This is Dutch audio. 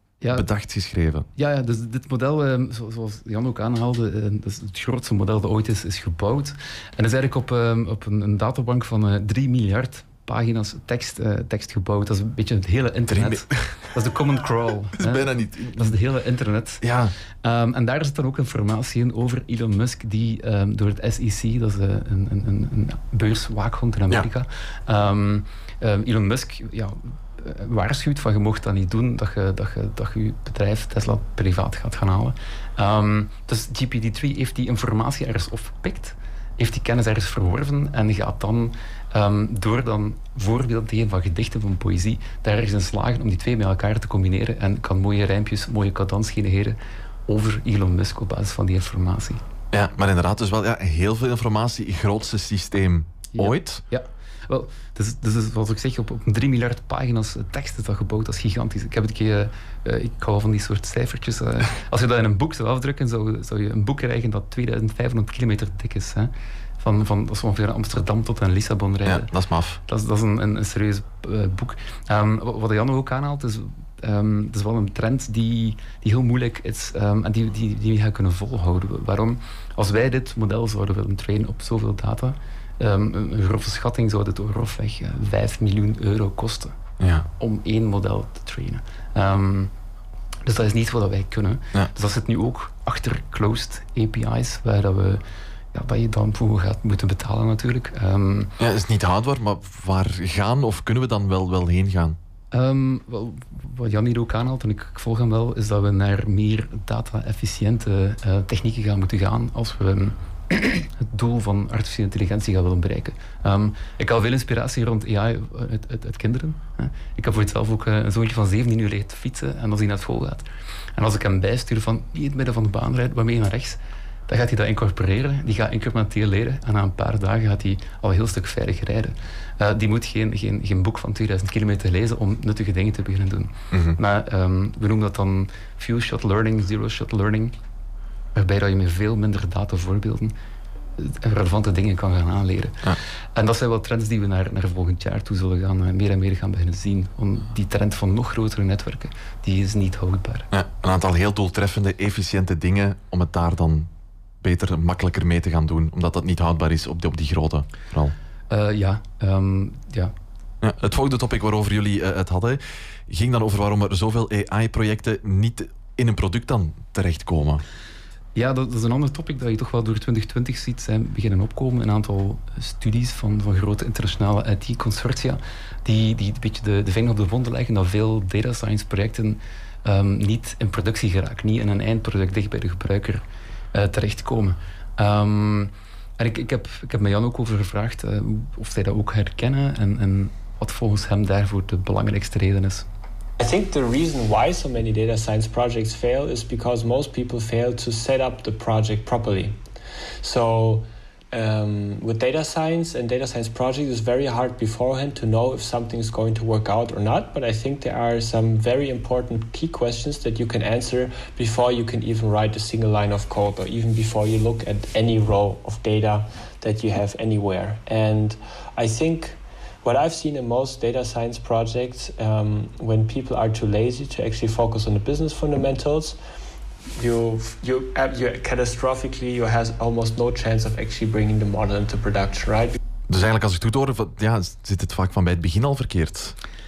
ja, bedacht geschreven. Ja, ja dus dit model, eh, zoals Jan ook aanhaalde, eh, dat is het grootste model dat ooit is, is gebouwd. En dat is eigenlijk op, eh, op een, een databank van 3 miljard pagina's tekst, uh, tekst gebouwd. Dat is een beetje het hele internet. Dat is de common crawl. dat is bijna niet... Dat is het hele internet. Ja. Um, en daar zit dan ook informatie in over Elon Musk, die um, door het SEC, dat is uh, een, een, een, beurswaakhond in Amerika, ja. um, Elon Musk ja, waarschuwt van je mocht dat niet doen, dat je, dat je, dat je, je bedrijf Tesla privaat gaat gaan halen. dus GPT-3 heeft die informatie ergens opgepikt heeft die kennis ergens verworven en gaat dan um, door dan voorbeelden te geven van gedichten, van poëzie, daar ergens in slagen om die twee met elkaar te combineren en kan mooie rijmpjes, mooie cadans genereren over Elon Musk op basis van die informatie. Ja, maar inderdaad, dus wel ja, heel veel informatie, grootste systeem ooit. Ja. Wel, dus, dus zoals ik zeg, op, op 3 miljard pagina's tekst is dat gebouwd. Dat is gigantisch. Ik, heb het keer, uh, ik hou van die soort cijfertjes. Uh, als je dat in een boek zou afdrukken, zou, zou je een boek krijgen dat 2500 kilometer dik is. Hè. Van, van, dat is ongeveer Amsterdam tot aan Lissabon rijden. Ja, dat is maf. Dat is, dat is een, een, een serieus uh, boek. Um, wat Jan ook aanhaalt, is Um, het is wel een trend die, die heel moeilijk is um, en die, die, die we gaan kunnen volhouden. Waarom? Als wij dit model zouden willen trainen op zoveel data, um, een grove schatting zou het grofweg uh, 5 miljoen euro kosten ja. om één model te trainen. dus dat is niet wat wij kunnen. Ja. Dus dat zit nu ook achter closed API's, waar dat we ja, dat je dan voor gaat moeten betalen natuurlijk. Um, ja, het is niet houdbaar, maar waar gaan of kunnen we dan wel, wel heen gaan? Um, wel, wat Jan hier ook aanhaalt, en ik, ik, volg hem wel, is dat we naar meer data-efficiënte uh, technieken gaan moeten gaan als we het doel van artificiële intelligentie gaan willen bereiken. Um, ik haal veel inspiratie rond AI uit, uit, uit kinderen. Ik heb voor zelf ook eh, een zoontje van 17 uur leert fietsen en als hij naar school gaat. En als ik hem bijstuur van niet in het midden van de baan rijdt, waarmee naar rechts, dan gaat hij dat incorporeren, die gaat incrementeel leren en na een paar dagen gaat hij al een heel stuk veilig rijden. Uh, die moet geen, geen, geen boek van 2000 kilometer lezen om nuttige dingen te beginnen doen. Mhm. Maar um, we noemen dat dan few-shot learning, zero-shot learning, waarbij dat je met veel minder datavoorbeelden relevante dingen kan gaan aanleren. Ja. En dat zijn wel trends die we naar, naar volgend jaar toe zullen gaan, eh, meer en meer gaan beginnen zien. Om die trend van nog grotere netwerken, die is niet houdbaar. Ja, een aantal heel doeltreffende, efficiënte dingen om het daar dan beter, makkelijker mee te gaan doen. Omdat dat niet houdbaar is op die, op die grote vooral. Uh, ja, um, ja. ja. Het volgende topic waarover jullie uh, het hadden, ging dan over waarom er zoveel AI-projecten niet in een product dan terechtkomen. Ja, dat, is een ander topic dat je toch wel door 2020 ziet zijn beginnen opkomen. Een aantal studies van, van grote internationale IT-consortia die, die een beetje de, de vinger op de wonden leggen dat veel data science projecten um, niet in productie geraken, niet in een eindproduct dicht bij de gebruiker terechtkomen. Um, en ik, ik, heb, ik heb Jan ook over gevraagd uh, of zij dat ook herkennen en, en wat volgens hem daarvoor de belangrijkste reden is. I think the reason why so many data science projects fail is because most people fail to set up the project properly. So, um, with data science and data science projects, it's very hard beforehand to know if something is going to work out or not. But I think there are some very important key questions that you can answer before you can even write a single line of code or even before you look at any row of data that you have anywhere. And I think what I've seen in most data science projects, um, when people are too lazy to actually focus on the business fundamentals, you you you catastrophically you has almost no chance of actually bringing the model into production, right? Dus eigenlijk als ik het goed hoor, ja, zit het vaak van bij het begin al verkeerd.